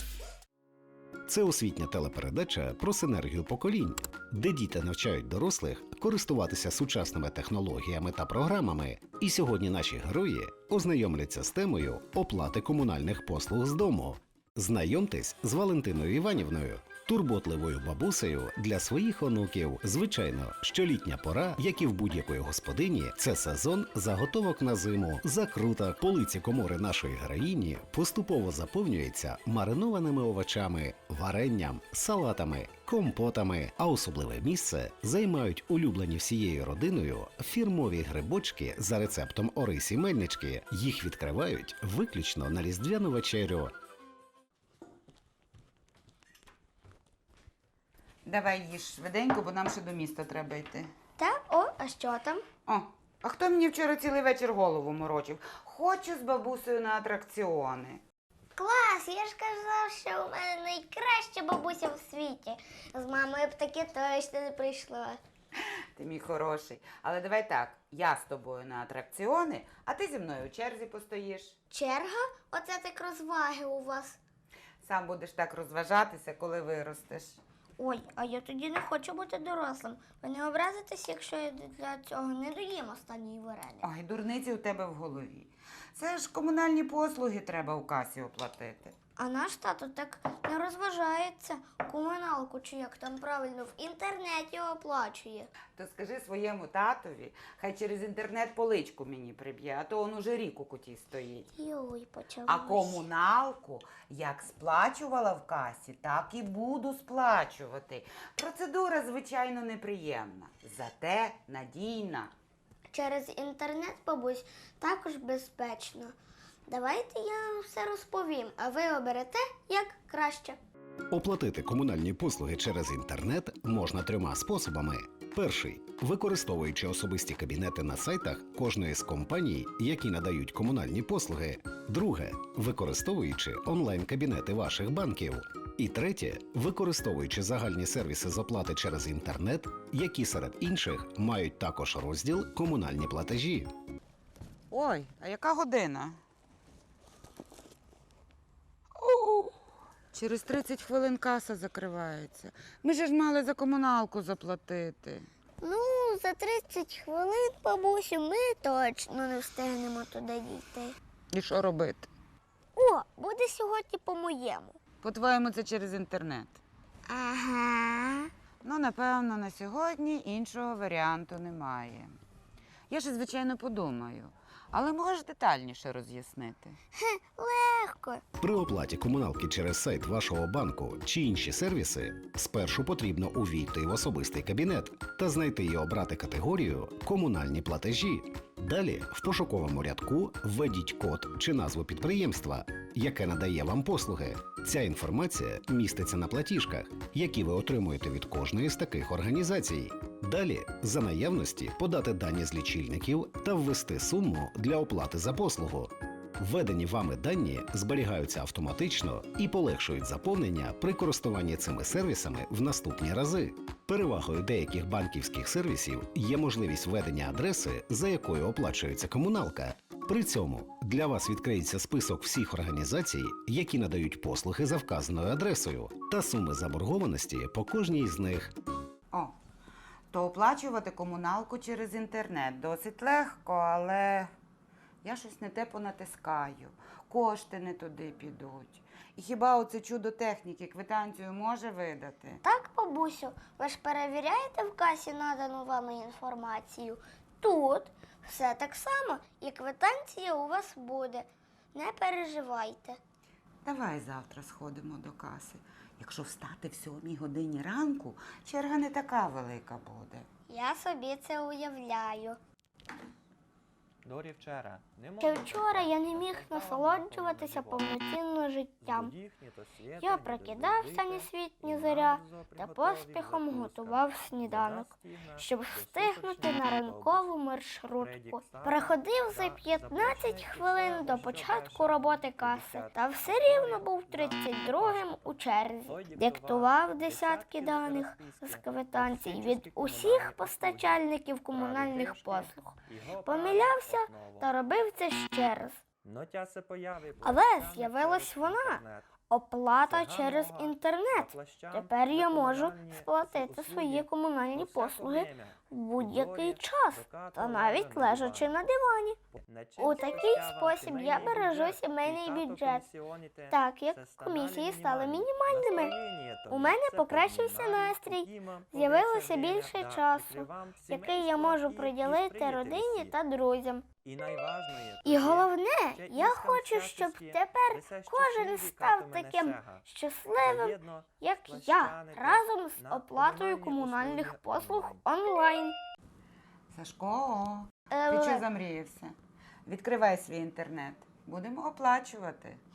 Це освітня телепередача про синергію поколінь, де діти навчають дорослих користуватися сучасними технологіями та програмами. І сьогодні наші герої ознайомляться з темою оплати комунальних послуг з дому. Знайомтесь з Валентиною Іванівною, турботливою бабусею для своїх онуків. Звичайно, щолітня пора, як і в будь-якої господині, це сезон заготовок на зиму, закруток, полиці комори нашої героїні поступово заповнюється маринованими овочами, варенням, салатами, компотами. А особливе місце займають улюблені всією родиною фірмові грибочки за рецептом Орисі Мельнички. Їх відкривають виключно на різдвяну вечерю. Давай їж швиденько, бо нам ще до міста треба йти. Так, о, а що там? О, а хто мені вчора цілий вечір голову морочив? Хочу з бабусею на атракціони. Клас, я ж казав, що у мене найкраща бабуся в світі. З мамою б таке точно не прийшло. Ти мій хороший. Але давай так, я з тобою на атракціони, а ти зі мною у черзі постоїш. Черга? Оце так розваги у вас. Сам будеш так розважатися, коли виростеш. Ой, а я тоді не хочу бути дорослим. Ви не образитесь, якщо я для цього не доїм останній вареник. Ой, дурниці у тебе в голові. Це ж комунальні послуги треба у касі оплатити. А наш тато так не розважається. Комуналку чи як там правильно в інтернеті оплачує. То скажи своєму татові, хай через інтернет поличку мені приб'є, а то он уже рік у куті стоїть. Йой, почалось. А комуналку як сплачувала в касі, так і буду сплачувати. Процедура, звичайно, неприємна, зате надійна. Через інтернет, бабусь, також безпечно. Давайте я вам все розповім, а ви оберете як краще. Оплатити комунальні послуги через інтернет можна трьома способами. Перший використовуючи особисті кабінети на сайтах кожної з компаній, які надають комунальні послуги. Друге використовуючи онлайн-кабінети ваших банків. І третє використовуючи загальні сервіси з оплати через інтернет, які серед інших мають також розділ комунальні платежі. Ой, а яка година? Через 30 хвилин каса закривається. Ми ж мали за комуналку заплатити. Ну, за 30 хвилин, бабусю, ми точно не встигнемо туди дійти. І що робити? О, буде сьогодні по-моєму. По-твоєму, це через інтернет. Ага. Ну, напевно, на сьогодні іншого варіанту немає. Я ж, звичайно, подумаю, але можеш детальніше роз'яснити. Легко. При оплаті комуналки через сайт вашого банку чи інші сервіси спершу потрібно увійти в особистий кабінет та знайти і обрати категорію Комунальні платежі. Далі в пошуковому рядку введіть код чи назву підприємства, яке надає вам послуги. Ця інформація міститься на платіжках, які ви отримуєте від кожної з таких організацій. Далі, за наявності, подати дані з лічильників та ввести суму для оплати за послугу. Введені вами дані зберігаються автоматично і полегшують заповнення при користуванні цими сервісами в наступні рази. Перевагою деяких банківських сервісів є можливість введення адреси, за якою оплачується комуналка. При цьому для вас відкриється список всіх організацій, які надають послуги за вказаною адресою, та суми заборгованості по кожній з них. О, то оплачувати комуналку через інтернет досить легко, але я щось не те понатискаю, кошти не туди підуть. І хіба оце чудо техніки квитанцію може видати? Так, бабусю, ви ж перевіряєте в касі надану вами інформацію. Тут все так само, і квитанція у вас буде. Не переживайте. Давай завтра сходимо до каси. Якщо встати в сьомій годині ранку, черга не така велика буде. Я собі це уявляю. До вчора не Ще вчора я не міг насолоджуватися повноцінно життям. Я прокидався ні світ, ні зоря та поспіхом готував сніданок, щоб встигнути на ранкову маршрутку. Проходив за 15 хвилин до початку роботи каси, та все рівно був 32-м у черзі. Диктував десятки даних з квитанцій від усіх постачальників комунальних послуг. Помилявся та робив це ще раз. Появи Але з'явилась вона. Оплата через інтернет. Тепер я можу сплатити свої комунальні послуги в будь-який час, та навіть лежачи на дивані. У такий спосіб я бережу сімейний бюджет, так як комісії стали мінімальними. У мене покращився настрій, з'явилося більше часу, який я можу приділити родині та друзям. І найважливіше, І головне, я хочу, щоб тепер кожен став таким щасливим, як я, разом з оплатою комунальних послуг онлайн. Сашко, Е, ти чого замріявся? Відкривай свій інтернет. Будемо оплачувати.